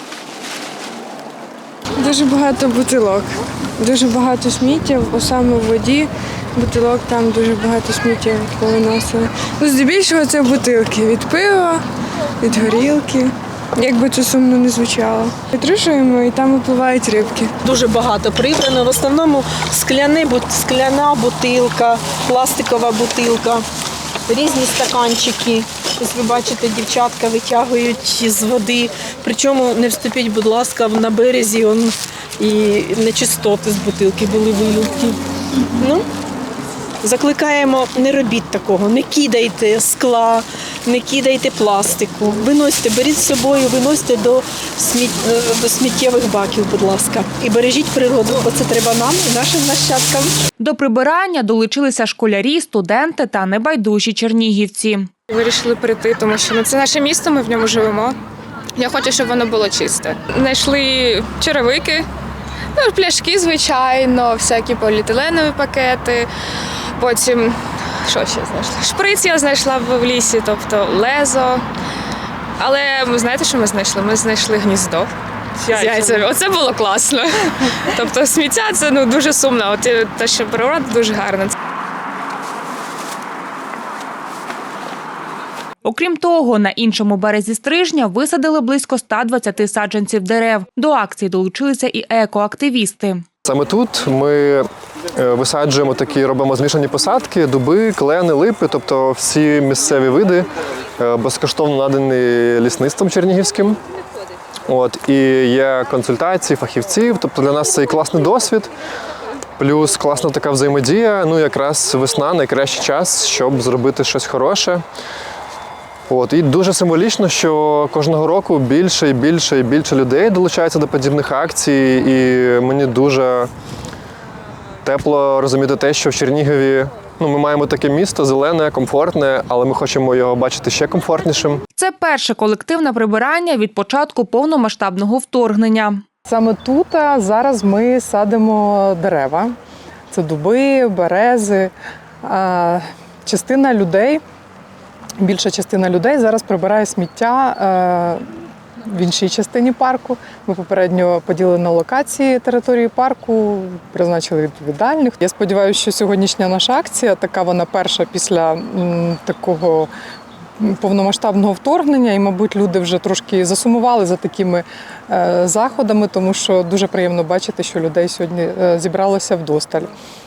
Дуже багато бутилок, дуже багато сміття, саме в воді бутилок там дуже багато сміття повиносили. Ну, здебільшого це бутилки від пива, від горілки. Як би це сумно не звучало. Підрушуємо і там випливають рибки. Дуже багато прибрано. В основному скляни, скляна бутилка, пластикова бутилка, різні стаканчики. Ось ви бачите, дівчатка витягують з води. Причому не вступіть, будь ласка, на березі он, і нечистоти з бутилки були вилюбки. Ну, Закликаємо, не робіть такого, не кидайте скла, не кидайте пластику. Виносьте, беріть з собою, виносьте до, сміт... е, до сміттєвих баків, будь ласка. І бережіть природу, бо це треба нам і нашим нащадкам. До прибирання долучилися школярі, студенти та небайдужі чернігівці. Вирішили прийти, тому що ну, це наше місто, ми в ньому живемо. Я хочу, щоб воно було чисте. Знайшли черевики, ну, пляшки, звичайно, всякі поліетиленові пакети. Потім, що ще знайшла? Шприц я знайшла в лісі, тобто лезо. Але ви знаєте, що ми знайшли? Ми знайшли гніздо. З яйцями. Оце було класно. Тобто сміття це ну, дуже сумно. От те, що природа дуже гарна. Окрім того, на іншому березі стрижня висадили близько 120 саджанців дерев. До акції долучилися і екоактивісти. Саме тут ми е, висаджуємо такі, робимо змішані посадки, дуби, клени, липи, тобто всі місцеві види е, безкоштовно надані лісництвом чернігівським. От, і є консультації фахівців, тобто для нас це і класний досвід. Плюс класна така взаємодія. Ну, якраз весна найкращий час, щоб зробити щось хороше. От, і дуже символічно, що кожного року більше і більше і більше людей долучаються до подібних акцій, і мені дуже тепло розуміти те, що в Чернігові ну, ми маємо таке місто зелене, комфортне, але ми хочемо його бачити ще комфортнішим. Це перше колективне прибирання від початку повномасштабного вторгнення. Саме тут а, зараз ми садимо дерева. Це дуби, берези. Частина людей, більша частина людей зараз прибирає сміття е, в іншій частині парку. Ми попередньо поділили на локації території парку, призначили відповідальних. Я сподіваюся, що сьогоднішня наша акція, така вона перша після такого повномасштабного вторгнення, і, мабуть, люди вже трошки засумували за такими е, заходами, тому що дуже приємно бачити, що людей сьогодні е, зібралося вдосталь.